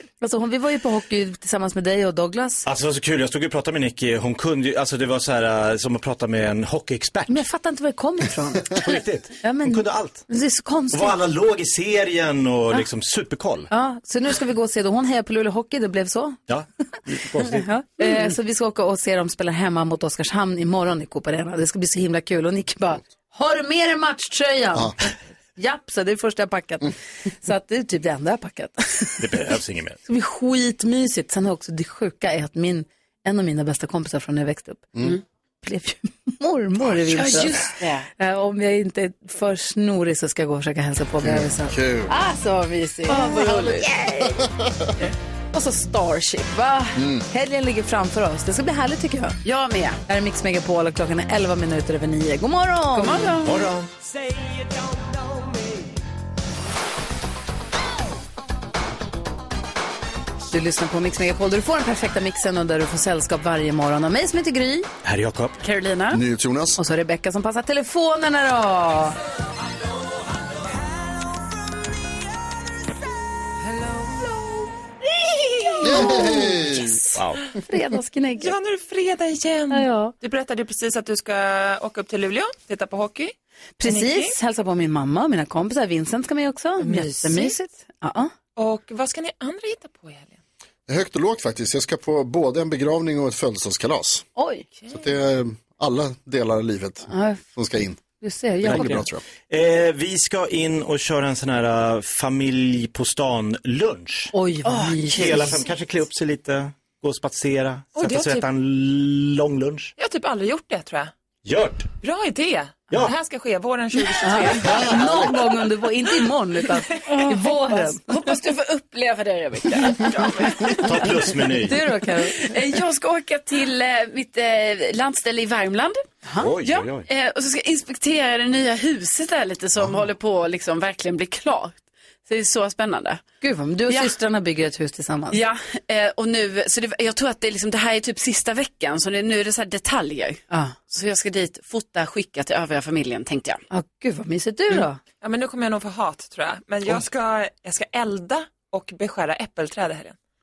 Alltså, hon, vi var ju på hockey tillsammans med dig och Douglas. Alltså det var så kul, jag stod och pratade med Nicky, hon kunde ju, alltså det var så här äh, som att prata med en hockeyexpert. Men jag fattar inte var det kom ifrån. På riktigt. Ja, men, Hon kunde allt. Det är så Och konstigt. var alla låg i serien och liksom superkoll. Ja, så nu ska vi gå och se då. Hon hejar på Luleå Hockey, det blev så. Ja, lite konstigt. Ja. Eh, så vi ska åka och se dem spela hemma mot Oskarshamn imorgon i Coop Arena. Det ska bli så himla kul. Och Nick bara, har du med dig matchtröjan? Japp, så det är det första jag packat. Mm. Så att det är typ det enda jag packat. Det behövs inget mer. Det ska bli skitmysigt. Sen har också det sjuka är att min, en av mina bästa kompisar från när jag växte upp Mm. blev ju mormor i Ja, vintras. just det. Eh, Om jag inte är för snorig så ska jag gå och försöka hälsa på Mm. bebisen. Kul. Alltså vad mysigt. Fan, Ah, vad roligt. Yay! och så Starship, va? Helgen ligger framför oss. Det ska bli härligt tycker jag. Jag med. Här är Mix Megapol och klockan är 11 minuter över 9. God morgon! God morgon. morgon. Du lyssnar på Mix Megapol där du får den perfekta mixen och där du får sällskap varje morgon av mig som heter Gry. Här är Jakob. Carolina. Jonas. Och så Rebecka som passar telefonerna då. Yes. Wow. Fredagsgnägget. Ja, nu är det fredag igen. Du berättade ju precis att du ska åka upp till Luleå, titta på hockey. Precis, hälsa på min mamma och mina kompisar. Vincent ska med också. Mysigt. Jättemysigt. Ja. Och vad ska ni andra hitta på? Högt och lågt faktiskt. Jag ska på både en begravning och ett födelsedagskalas. Oj. Så att det är alla delar av livet Ja, som ska in. du ser. Det Jag blir bra tror jag. Eh, vi ska in och köra en sån här äh, familj på stan-lunch. Oj, vad mysigt. Hela fem, kanske klä upp sig lite, gå och spatsera, Oj, det sätta var sig och typ- äta en lång lunch. Jag har typ aldrig gjort det tror jag. Gjort! Bra idé! Ja. Det här ska ske våren 2023. Någon gång under våren, inte imorgon utan i våren. Hoppas du får uppleva det, Rebecka. Ta plusmeny. Du då, Karo? Eh, Jag ska åka till eh, mitt eh, landställe i Värmland. Oj, ja. oj, Ah. oj. Eh, och så ska jag inspektera det nya huset där lite som håller på att liksom verkligen bli klart. Så det är så spännande. Gud, vad- du och Ja. systrarna bygger ett hus tillsammans. Ja, eh, och nu, så det, jag tror att det, är liksom, det här är typ sista veckan, så det, nu är det så här detaljer. Ah. Så jag ska dit, fota, skicka till övriga familjen tänkte jag. Ah, gud vad mysigt. Du då? Ja, men nu kommer jag nog få hat tror jag. Men jag ska, jag ska elda och beskära äppelträd i helgen.